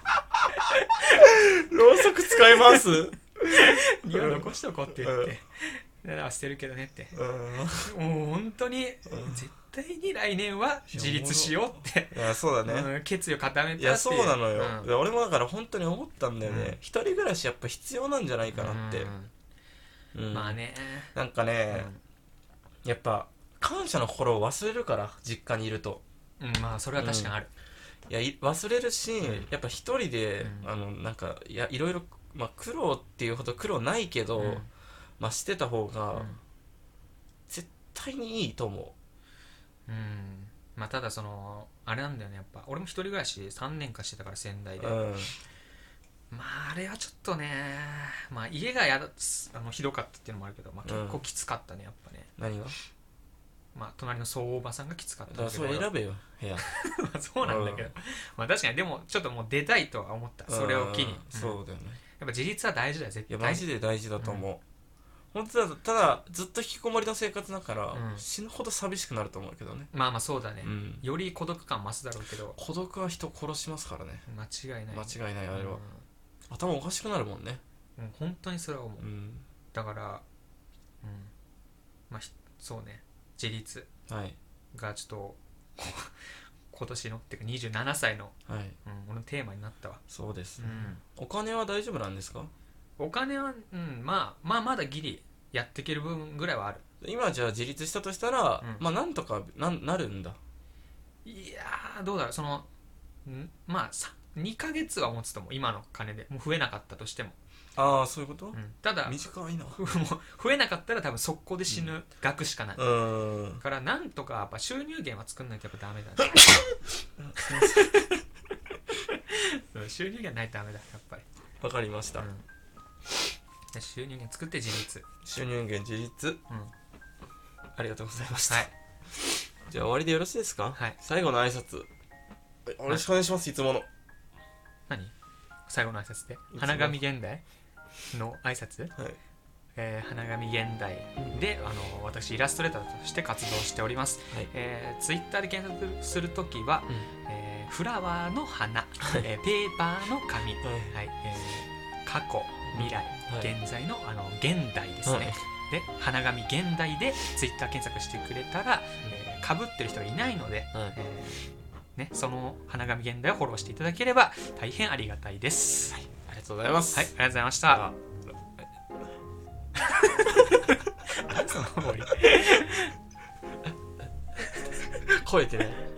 ろうそく使い ますうん二は残しとこうって言って、だから捨てるけどねってもう本当にん絶対に来年は自立しようって、いやそうだね、うん決意を固めたっていやそうなのよ、んで俺もだから本当に思ったんだよね、うん一人暮らしやっぱ必要なんじゃないかなって、ううんんまあね、なんかねう、んやっぱ感謝の心を忘れるから実家にいるとうんまあそれは確かにある、いやい忘れるし、うんやっぱ一人で、うんあのなんかいやいろいろ、まあ、苦労っていうほど苦労ないけど、うんまあ、してた方うがん絶対にいいと思うんまあただそのあれなんだよねやっぱ俺も一人暮らし3年間してたから仙台う、で、うんまああれはちょっとねまあ家がやだあのひどかったっていうのもあるけど、まうあ、ん結構きつかったねやっぱね、何がまあ隣の相おばさんがきつかっだたかんらだけそれど選べよ部屋まあそうなんだけど、うんまあ確かにでもちょっともう出たいとは思った それを機に、うんうんやっそうだよねぱ自立は大事だよ絶い対やマジで大事だと思う、本当だただずっと引きこもりの生活だから、うん死ぬほど寂しくなると思うけどね、まあまあそうだね、うん、より孤独感増すだろうけど孤独は人殺しますからね間違いない間違いないあれは、うん頭おかしくなるもんねうん本当にそれは思ううんだからうんまあひそうね自立はいがちょっと こ今年のっていうか27歳の、はいうん、俺のテーマになったわ、そうです、うんお金は大丈夫なんですかお金は、うんまあ、まあまだギリやっていける部分ぐらいはある今じゃあ自立したとしたら、うんまあなんとかなんなるんだいやーどうだろうそのんまあさ2ヶ月は持つとも今の金でもう増えなかったとしても、ああそういうことう、んただ短いなもう増えなかったら多分速攻で死ぬ額しかない、うーんだからなんとかやっぱ収入源は作んなきゃやっぱダ メだねうん収入源ないとダメだやっぱり、わかりました、うんで収入源作って自立、収入源自立うん、ありがとうございました、はいじゃあ終わりでよろしいですか、はい最後の挨拶よろしくお願いしますいつもの何最後の挨拶でも花紙現代の挨拶はいえー花紙現代であの私イラストレーターとして活動しております、はいえー、ツイッターで検索するときは、うんえーフラワーの花、えーペーパーの紙、はいえー過去未来、はい現在のあの現代ですね、はいで花紙現代でツイッター検索してくれたらかぶ、被ってる人がいないので、はいえーね、その花紙現代をフォローしていただければ大変ありがたいです、はい、ありがとうございます、ありがとうございました。 その終わり超えてね